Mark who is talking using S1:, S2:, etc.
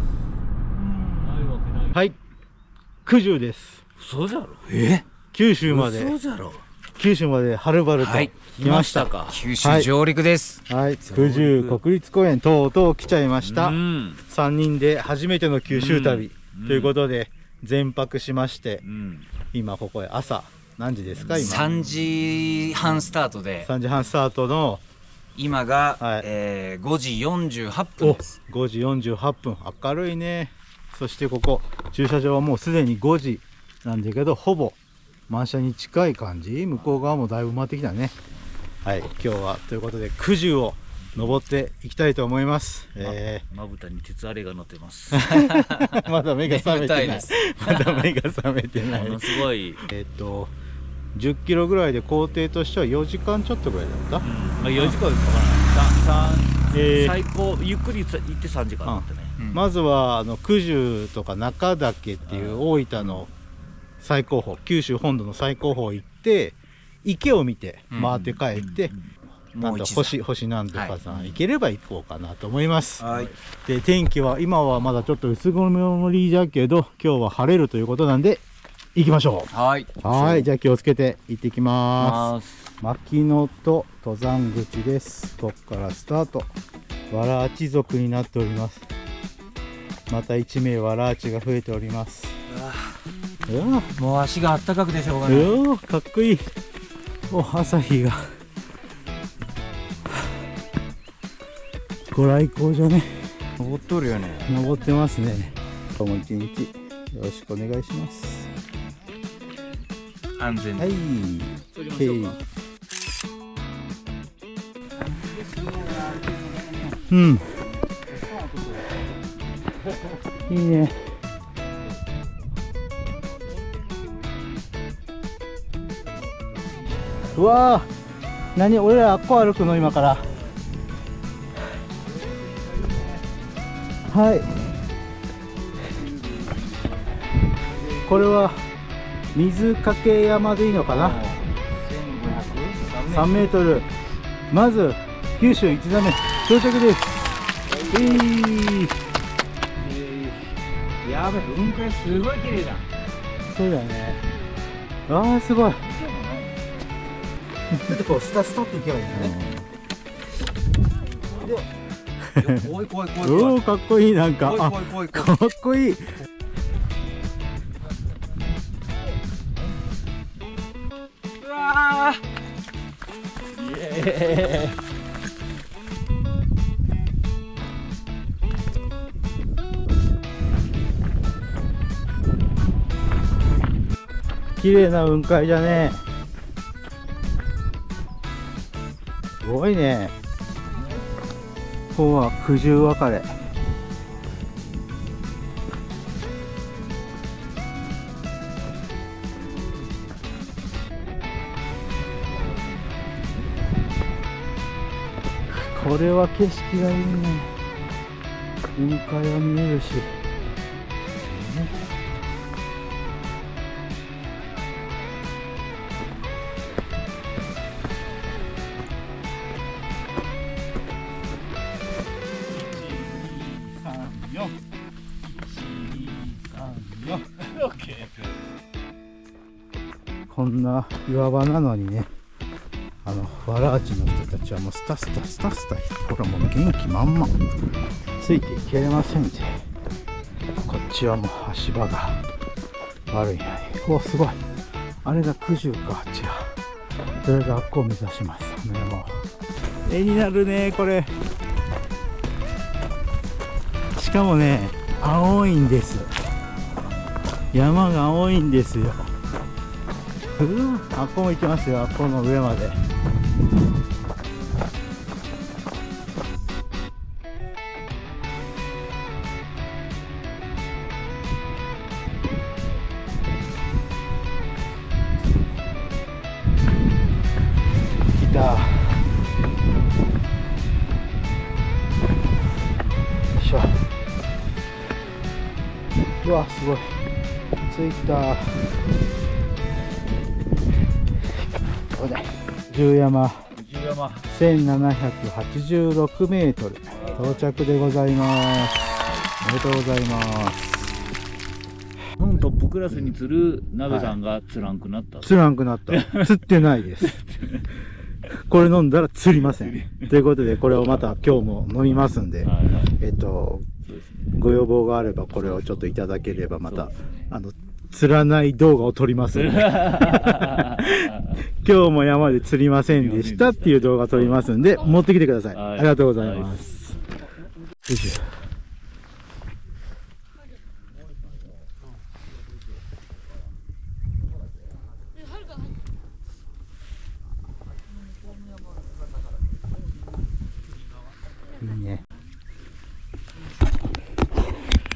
S1: はい九十です。
S2: 嘘じゃろ。え？
S1: 九州まで。
S2: 嘘じゃろ。
S1: 九州まではるばると。
S2: はい。
S1: 来ました,、
S2: か。
S3: 九州上陸です。
S1: はい。九十国立公園とうとう来ちゃいました、
S2: うん。
S1: 三人で初めての九州旅、
S2: うん。
S1: ということで全泊しまして
S2: うん。
S1: 今ここへ朝何時ですか今
S3: ？3時半スタートで、
S1: 3時半スタートの
S3: 今が、
S1: はい。
S3: えー5時48分
S1: お
S3: です。
S1: 5時48分。明るいねそしてここ駐車場はもうすでに5時なんだけどほぼ満車に近い感じ。向こう側もだいぶ回ってきたね。はい今日はということで九十を登っていきたいと思います、え
S2: まぶたに鉄あれが乗ってます。
S1: ー、まだ目が覚めてない。まだ目が覚めてない。
S2: ものすごい、
S1: えっと10キロぐらいで工程としては4時間ちょっとぐらいだった？
S2: うん。まあ、4時間かからない。三
S1: えー。
S2: 最高ゆっくり行って3時間だったね。
S3: うん
S1: まずはあの九十とか中岳っていう大分の最高峰九州本土の最高峰行って池を見て
S3: うん。
S1: 回って帰って、なんと星星なんとかさん、行ければ行こうかなと思います、
S3: はい。
S1: で天気は今はまだちょっと薄曇りじゃけど今日は晴れるということなんで行きましょ
S3: はい。
S1: うはい。じゃあ気をつけて行ってきま
S2: す。
S1: 牧野と登山口です。ここからスタート。わらあち族になっておりますまた1名わらあちが増えております。うわ。
S3: もう足があったかくてしょうがない。
S1: うわかっこいい。お朝日が。ご来光じゃね。
S3: 登っとるよね。
S1: 登ってますね。今日も一日よろしくお願いします。
S3: 安全に。
S1: はい。へい。うんいいね。うわー。何俺らあっこ歩くの？今から。はい。これは水かけ山でいいのかな？3メートル。まず九州1座目到着です。えい
S3: やべ、雲海すごい綺麗だ。
S1: そうだねあーすごいちょっとこうスタスタっていけばいいんだね
S3: 怖い怖い怖い
S1: お
S3: 怖い。
S1: おかっこいいなんかあ
S3: 怖い怖い怖い怖い。
S1: かっこいい。
S3: うわ
S1: 綺麗な雲海じゃねすごいね。ここは九十分かれ。これは景色がいいね。雲海は見えるし。こんな岩場なのにね。あのわらあちの人たちはもうスタスタスタスタほらもう元気満々。ついていけれませんぜ。こっちはもう足場が悪いな。おすごい。あれが九十か違うとりあえずあっこを目指します。ねもう。絵になるねこれ。しかもね青いんです。山が青いんですよ。うわあっこも行きますよあっこの上まで。来たよいしょ。うわすごい。着いた十山。
S2: 十山。
S1: 1786メートル。到着でございます。おめでとうございます。
S2: クラスに釣る鍋さんが釣らんくなった、
S1: 釣らんくなった。釣ってないです。これ飲んだら釣りません。ということで、これをまた今日も飲みますんで、
S2: はいはい。
S1: えっと、
S2: ね。
S1: ご要望があればこれをちょっといただければまた、あの、釣らない動画を撮ります。今日も山で釣りませんでしたっていう動画撮りますんで、持ってきてください。ありがとうございます。よいしょいいね。